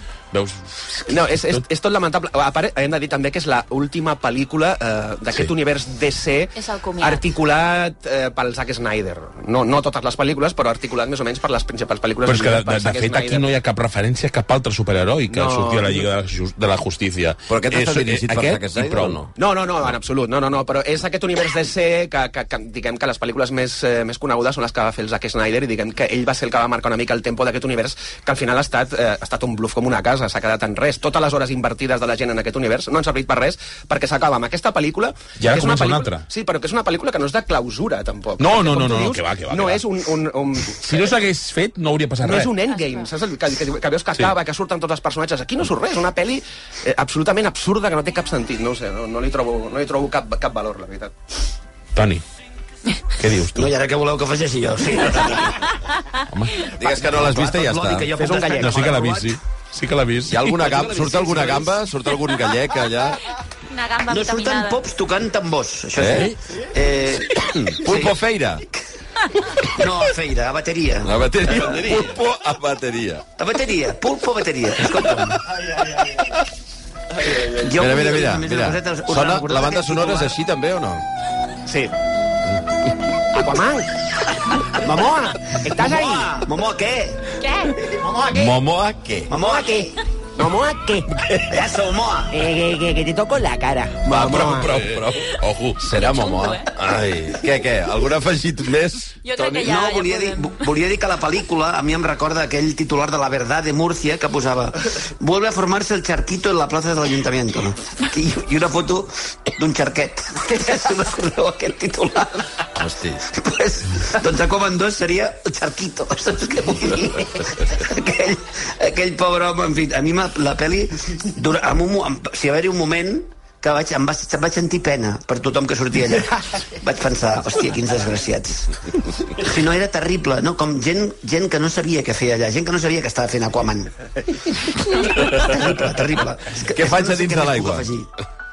Veus... No, és, és, és tot lamentable. A part, hem de dir també que és l'última pel·lícula eh, d'aquest Sí. sí. univers DC És el comiat. articulat eh, pel Zack Snyder. No, no totes les pel·lícules, però articulat més o menys per les principals pel·lícules. Però és que, de, per de, de Zack fet, aquí Snyder. no hi ha cap referència a cap altre superheroi que No. no. surti a la Lliga de la, Jus- de la Justícia. Però aquest està És- dirigit per aquest Zack i Snyder o prou. no? No, no, no, en absolut, no, no, no, però és aquest univers DC que, que, que diguem que les pel·lícules més, eh, més conegudes són les que va fer el Zack Snyder i diguem que ell va ser el que va marcar una mica el tempo d'aquest univers que al final ha estat, eh, ha estat un bluff com una casa, s'ha quedat en res. Totes les hores invertides de la gent en aquest univers no han servit per res perquè s'acaba amb aquesta pel·lícula... I ara que és comença una pel·lícula- altra. Sí, però que és una pel·lícula que no és de clausura, tampoc. No, Perquè, no, com tu no, no, no, dius, que va, que va, No que va. és un... un, un Si no s'hagués fet, no hauria passat no és res. un endgame, saps? El que, que, que veus que Sí. acaba, que surten tots els personatges. Aquí no surt res, una pel·li eh, absolutament absurda que no té cap sentit. No ho sé, no, no, li, trobo, no li trobo cap, cap valor, la veritat. Toni, què dius tu? No, i ara què voleu que facessi jo? Sí. Digues que no l'has vista i ja L'odi que està. jo Fes puc un gallec. No, estar- sí que l'ha vist, sí. Sí que l'ha vist. Hi ha alguna gamba? Surt alguna gamba? Surt algun gallec allà? Una gamba No surten vitaminada. pops tocant tambors, això Eh? sí. Eh, Pulpo feira. no, feira, a bateria. La bateria. Pulpo a bateria. A bateria, pulpo a bateria. Escolta'm. Jo Mira, mira, volia mira. només mira. una coseta, us Sona, recordeu la banda aquest sonora és titular? així també o no? Eh? Sí. Aquaman! Mamoa! Estàs ahí? Momoa, què? Què? Momoa què? Momoa, què? Mamoa, què? Pedazo, Momoa. Eh, que, que, que te toco la cara. Va, prou, prou, prou. Ojo, serà Momoa. eh? Ai, què, què? Algun afegit més? Jo crec que ja, no, ja volia, dir, podem. vo- volia dir que la pel·lícula a mi em recorda aquell titular de La Verdad de Murcia que posava Vuelve a formarse el charquito en la plaza del ayuntamiento. No? I, I una foto d'un charquet. Si recordeu aquest titular. Hosti. Pues, doncs a Coman 2 seria el charquito. Saps què vull dir? Aquell, aquell pobre home, en fi, a mi m'ha- la pel·li... Dura, en un, mo- en, o sigui, va haver-hi un moment que vaig, em vaig, vaig sentir pena per tothom que sortia allà. Vaig pensar, hòstia, quins desgraciats. Si no era terrible, no? Com gent, gent que no sabia què feia allà, gent que no sabia que estava fent Aquaman. terrible, terrible. És Què que, és que faig a sé dins què de més puc l'aigua? afegir.